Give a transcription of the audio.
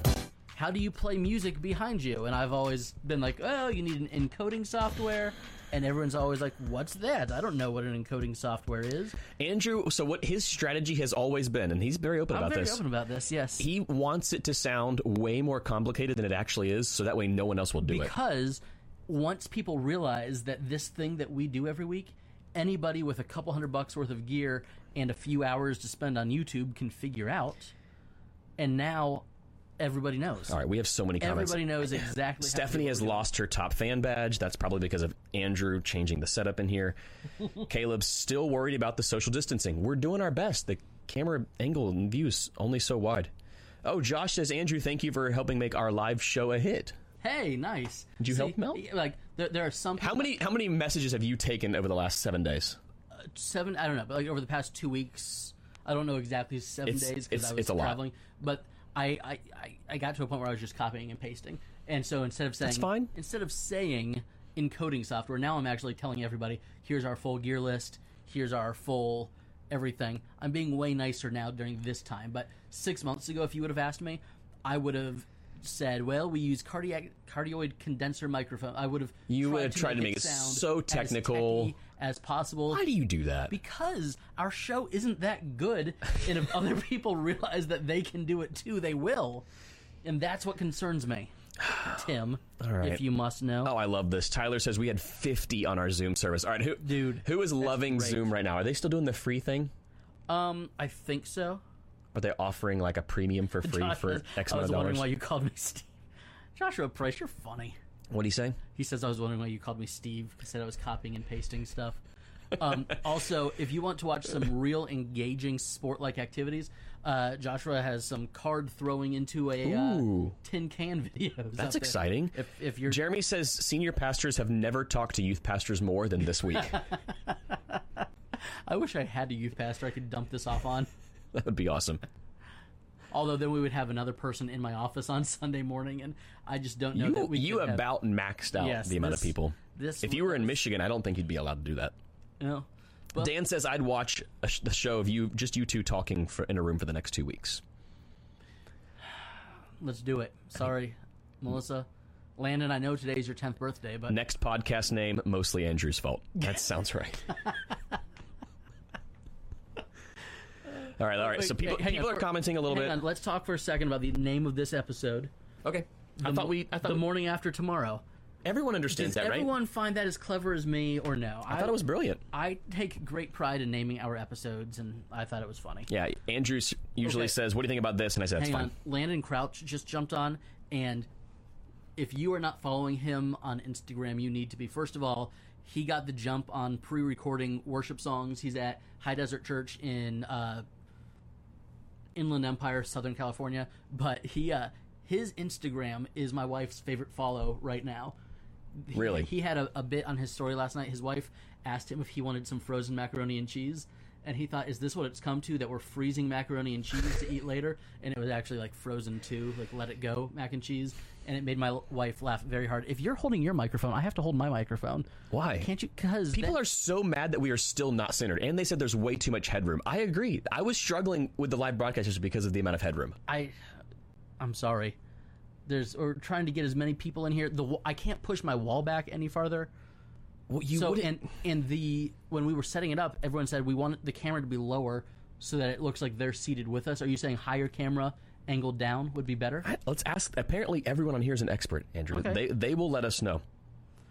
How do you play music behind you? And I've always been like, "Oh, you need an encoding software." And everyone's always like, "What's that? I don't know what an encoding software is." Andrew, so what his strategy has always been, and he's very open I'm about very this. open about this. Yes. He wants it to sound way more complicated than it actually is, so that way no one else will do it. because once people realize that this thing that we do every week, anybody with a couple hundred bucks worth of gear and a few hours to spend on YouTube can figure out. And now everybody knows. All right, we have so many comments. everybody knows exactly. how Stephanie people has do it. lost her top fan badge. That's probably because of Andrew changing the setup in here. Caleb's still worried about the social distancing. We're doing our best. The camera angle and views only so wide. Oh, Josh says, Andrew, thank you for helping make our live show a hit. Hey, nice. Did you help, Mel? Like there, there are some How people- many how many messages have you taken over the last seven days? seven. I don't know, but like over the past two weeks, I don't know exactly seven It's- days it's- because I was it's a lot. traveling. But I, I, I, I got to a point where I was just copying and pasting, and so instead of saying fine. instead of saying encoding software, now I'm actually telling everybody here's our full gear list, here's our full everything. I'm being way nicer now during this time. But six months ago, if you would have asked me, I would have said, "Well, we use cardiac cardioid condenser microphone." I would have You would have tried to make it sound so as technical. techy as possible Why do you do that? because our show isn't that good and if other people realize that they can do it too they will and that's what concerns me tim right. if you must know Oh, I love this. Tyler says we had 50 on our Zoom service. All right, who, Dude, who is loving great. Zoom right now? Are they still doing the free thing? Oh. um i think so Are they offering like a premium for free Josh for says- X i amount was of wondering dollars? why you called me steve joshua price you're funny What do you say? he says i was wondering why you called me steve he said i was copying and pasting stuff um, also if you want to watch some real engaging sport like activities uh, joshua has some card throwing into a uh, Ooh. tin can videos That's up there. exciting. if, if you're Jeremy says senior pastors have never talked to youth pastors more than this week. I wish I had a youth pastor I could dump this off on. that would be awesome. Although then we would have another person in my office on Sunday morning, and I just don't know You, that we you could have- about maxed out Yes, the amount this- of people. this if you were in was- Michigan, I don't think you'd be allowed to do that. you know, Well- Dan says I'd watch a sh- the show of you just you two talking for, in a room for the next two weeks. let's do it. Sorry, Melissa, Landon. I know today's your tenth birthday, but Next podcast name mostly Andrew's fault. That sounds right. all right, all right. So Wait, people hey, hang people on, are for- commenting a little hang bit. on. Let's talk for a second about the name of this episode. Okay, I thought we I thought the morning after tomorrow. everyone understands Does that, right? everyone find that as clever as me, or no? I thought it was brilliant. I take great pride in naming our episodes, and I thought it was funny. Yeah, Andrew s- usually Okay. says, "What do you think about this?" And I said, "It's Hang fine." on. Landon Crouch just jumped on, and if you are not following him on Instagram, you need to be. First of all, he got the jump on pre recording worship songs. He's at High Desert Church in uh, Inland Empire, Southern California. But he, uh, his Instagram is my wife's favorite follow right now. He- Really? He had a, a bit on his story last night. His wife asked him if he wanted some frozen macaroni and cheese. And he thought, is this what it's come to that we're freezing macaroni and cheese to eat later? And it was actually like frozen too, like let it go mac and cheese. And it made my l- wife laugh very hard. If you're holding your microphone, I have to hold my microphone. Why? Can't you? Because People are so mad that we are still not centered, and they said there's way too much headroom. I agree. I was struggling with the live broadcasters because of the amount of headroom. I, I'm sorry. There's we're trying to get as many people in here. The wa- I can't push my wall back any farther. Well, you so wouldn't- and and the when we were setting it up, everyone said we want the camera to be lower so that it looks like they're seated with us. Are you saying higher camera angled down would be better? I- let's ask. Apparently, everyone on here is an expert, Andrew. Okay. They they will let us know.